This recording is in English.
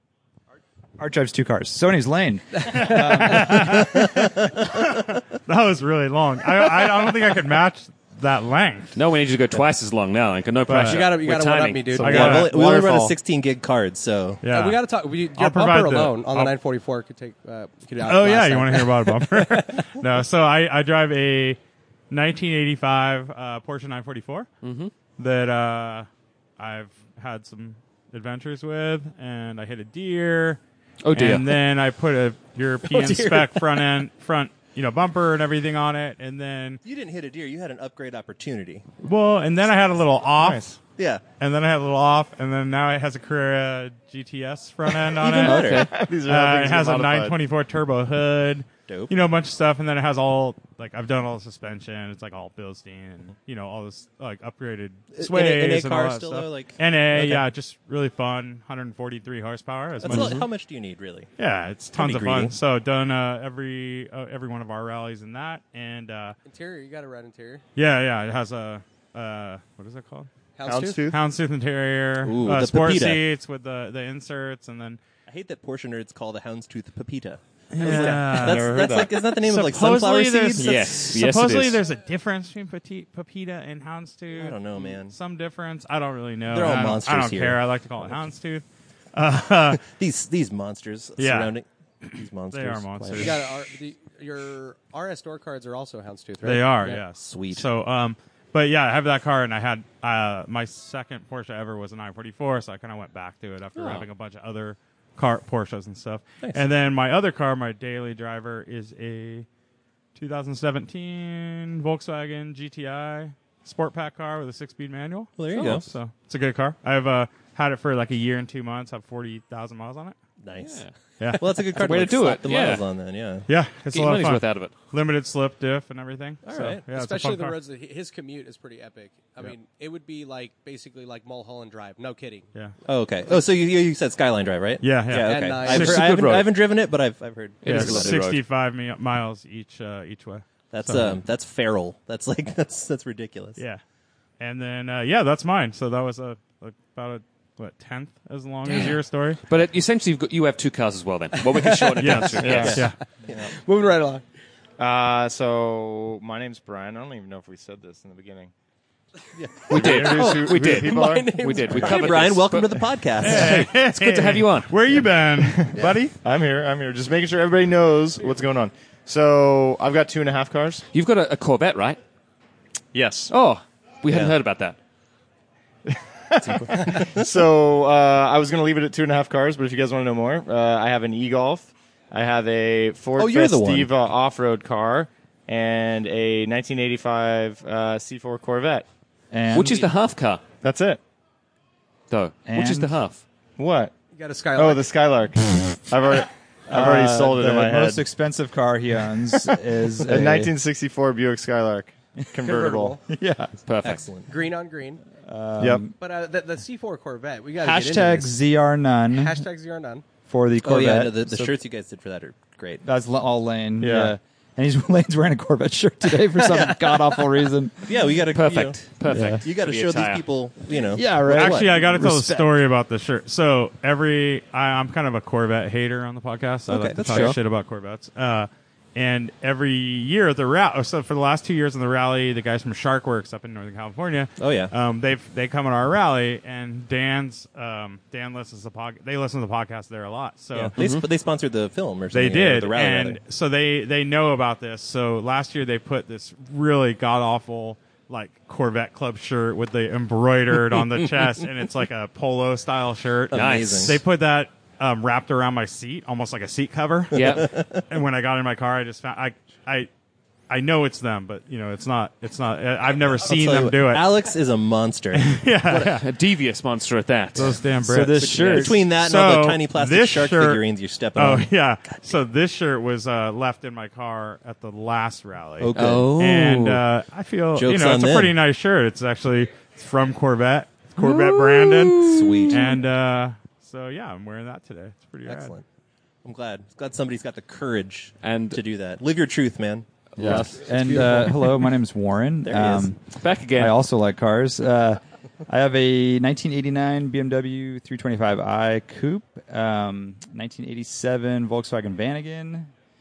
Art drives two cars. So anyways, Lane. That was really long. I, I don't think I could match that length. Uh, No, we need you to go twice as long now. I can no pressure. you gotta you We're gotta one up timing. me, dude. I Yeah, got we only- it. we only run a Waterfall. 16 gig card, so Yeah. Uh, we gotta talk. We, your I'll provide bumper the- alone on the I'll- 944 could take. Uh, could Oh yeah, you want to hear about a bumper? no, so I, I drive a 1985 uh, Porsche 944 Mm-hmm. that uh, I've had some adventures with, and I hit a deer. Oh, dear. And then I put a European Oh, dear. spec front end front you know bumper and everything on it, and then you didn't hit a deer. You had an upgrade opportunity. well, and then I had a little off. Yeah. And then I had a little off, and then now it has a Carrera GTS front end on it. These are all Uh, things it you has a modified. 924 turbo hood. Dope. You know, a bunch of stuff, and then it has all like I've done all the suspension. It's like all Bilstein, and you know all this like upgraded a- sways NA and car all that still, stuff. though, like- NA, Okay. yeah, just really fun. 143 horsepower. As That's much a as- lot, Mm-hmm. how much do you need, really? yeah, it's tons Pretty of fun. greedy. So done uh, every uh, every one of our rallies in that, and uh, interior. You gotta ride interior. yeah, yeah, it has a uh, what is it called? Houndstooth? Houndstooth? Houndstooth interior, Ooh, uh, the sport Pepita. seats with the the inserts, and then I hate that Porsche nerds call the houndstooth Pepita. yeah, That's, that's like, isn't that the name of like sunflower there's- seeds? Yes. sus- Yes, it Supposedly is. there's a difference between peti- Pepita and Houndstooth. Mm, I don't know, man. Some difference. I don't really know. They're all I don't- monsters I don't here. care. I like to call it Houndstooth. These these monsters Yeah. surrounding these monsters. They are monsters. You got a R- the, your RS door cards are also houndstooth, right? They are, Yeah. yes. Sweet. So, um, but yeah, I have that car, and I had uh, my second Porsche ever was a 944, so I kind of went back to it after Ah. having a bunch of other car Porsches and stuff. And then my other car, my daily driver, is a 2017 Volkswagen GTI Sport Pack car with a six-speed manual. Well, there you so, go. So it's a good car. I've uh, had it for like a year and two months. Have 40,000 miles on it. Nice. Yeah. Well, that's a good card way like, to do slap it, The yeah. miles on then, yeah. Yeah, it's Get a your lot of money's fun. worth out of it. Limited slip diff and everything. All right, right. yeah, it's a Especially fun the car. roads that he- his commute is pretty epic. I mean, it would be like basically like Mulholland Drive. No kidding. Yeah, Oh, okay. Oh, so you you you said Skyline Drive, right? Yeah, yeah. yeah And okay. nice. I've It's heard, a I, good haven't, road. I haven't driven it, but I've I've heard. It yeah. is a lovely road. sixty-five mi- miles each uh, each way. That's So- um that's feral. That's like that's that's ridiculous. Yeah, and then uh, yeah, that's mine. So that was a about a what tenth as long as your story. But it, essentially, you've got, you have two cars as well. Then, well, we can shorten it down Yes, to. yes, yeah. Moving right along. Uh, so my name's Brian. I don't even know if we said this in the beginning. We did. Introduce who- we who the did. people are? We did. We Hey, covered Brian, this, welcome but- to the podcast. It's good to have you on. Where you been, buddy? I'm here. I'm here. Just making sure everybody knows what's going on. So I've got two and a half cars. You've got a, a Corvette, right? Yes. Oh, we hadn't Yeah. heard about that. so uh, I was going to leave it at two and a half cars, but if you guys want to know more, uh, I have an e-golf. I have a Ford Oh, you're the one. Festiva off-road car and a 1985 uh, C4 Corvette. And Which is the half car, That's it. though? Which is the And- half? What? You got a skyline. Oh, the Skylark. I've already, I've already uh, sold it the in my most head. expensive car he owns is A a 1964 Buick Skylark convertible. Yeah. Perfect. Excellent. green on green. yep. Um, But uh, the, the C4 Corvette, we got to get Hashtag into this. ZR none Hashtag zero none. for the Oh Corvette. yeah, no, the, the So shirts you guys did for that are great. That's l- all Lane. Yeah. Yeah. And he's Lane's wearing a Corvette shirt today for some god awful reason. Yeah, we got to Perfect. Perfect. You, got to The show attire. these people, you know. Yeah, right. Actually, I got to tell a Respect. story about the shirt. So every I, I'm kind of a Corvette hater on the podcast. I Okay, like to that's talk fair. shit about Corvettes. Uh, and every year at the rally, so for the last two years in the rally, the guys from Sharkworks up in Northern California. Oh, yeah. um, they they come on our rally, and Dan's um, Dan listens to pod. They listen to the podcast there a lot. So Yeah. They, sp- they sponsored the film or something. Uh-huh. they or did, the rally, and rather. so they they know about this. So last year they put this really god awful like Corvette Club shirt with the embroidered on the chest, and it's like a polo style shirt. Amazing. They put that um, wrapped around my seat, almost like a seat cover. Yeah. and when I got in my car, I just found I I I know it's them, but you know it's not. It's not. I- I've never I'll seen tell you them what, do it. Alex is a monster. a devious monster at that. Those damn Brits. So this shirt. Between that and all the tiny plastic this shark shirt- figurines you're stepping Oh on. yeah. So this shirt was uh, left in my car at the last rally. Okay. Oh. And uh, I feel you Joke's know it's on a pretty them. nice shirt. It's actually from Corvette. It's Corvette Brandon. Sweet. And uh, so yeah, I'm wearing that today. It's pretty rad. Excellent. I'm glad. Glad somebody's got the courage And- to do that. Live your truth, man. Yeah. And uh, hello, my name is Warren. Um, There he is. Back again. I also like cars. Uh, I have a 1989 BMW 325i Coupe, um, 1987 Volkswagen Vanagon,